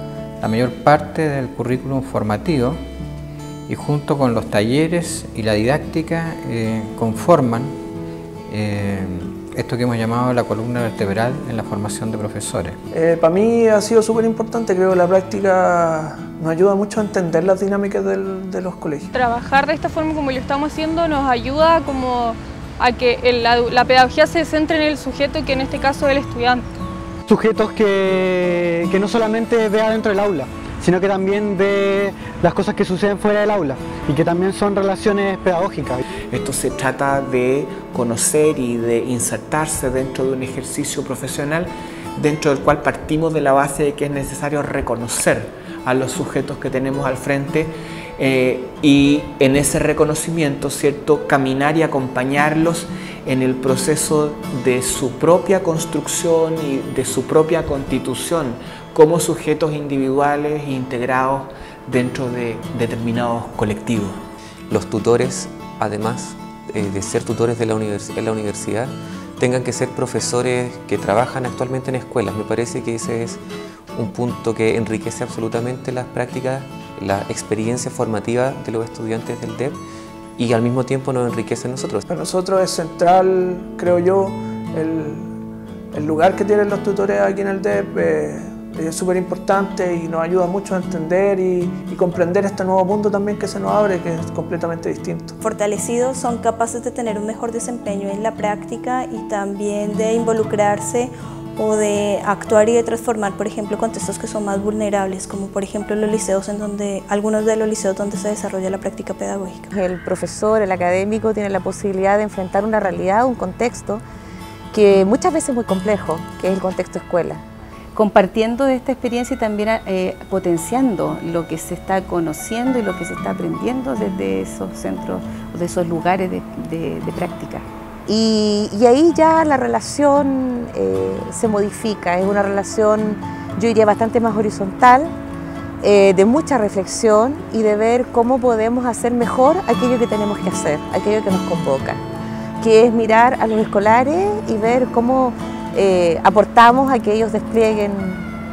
la mayor parte del currículum formativo y junto con los talleres y la didáctica eh, conforman eh, esto que hemos llamado la columna vertebral en la formación de profesores. Eh, para mí ha sido súper importante, creo que la práctica nos ayuda mucho a entender las dinámicas de los colegios. Trabajar de esta forma como lo estamos haciendo nos ayuda como a que la, pedagogía se centre en el sujeto, que en este caso es el estudiante. Sujetos que, que no solamente vea dentro del aula, sino que también ve las cosas que suceden fuera del aula y que también son relaciones pedagógicas. Esto se trata de conocer y de insertarse dentro de un ejercicio profesional dentro del cual partimos de la base de que es necesario reconocer a los sujetos que tenemos al frente eh, y en ese reconocimiento, ¿cierto?, caminar y acompañarlos en el proceso de su propia construcción y de su propia constitución como sujetos individuales e integrados dentro de determinados colectivos. Los tutores, además eh, de ser tutores de la en la universidad, tengan que ser profesores que trabajan actualmente en escuelas. Me parece que ese es un punto que enriquece absolutamente las prácticas, la experiencia formativa de los estudiantes del DEP y al mismo tiempo nos enriquece a nosotros. Para nosotros es central, creo yo, el, lugar que tienen los tutores aquí en el DEP. Eh, es súper importante y nos ayuda mucho a entender y, comprender este nuevo mundo también que se nos abre, que es completamente distinto. Fortalecidos son capaces de tener un mejor desempeño en la práctica y también de involucrarse o de actuar y de transformar, por ejemplo, contextos que son más vulnerables, como por ejemplo los liceos en donde, algunos de los liceos donde se desarrolla la práctica pedagógica. El profesor, el académico tiene la posibilidad de enfrentar una realidad, un contexto que muchas veces es muy complejo, que es el contexto escuela compartiendo esta experiencia y también eh, potenciando lo que se está conociendo y lo que se está aprendiendo desde esos centros, de esos lugares de, práctica. Y, ahí ya la relación eh, se modifica, es una relación, yo diría, bastante más horizontal, eh, de mucha reflexión y de ver cómo podemos hacer mejor aquello que tenemos que hacer, aquello que nos convoca, que es mirar a los escolares y ver cómo eh, aportamos a que ellos desplieguen,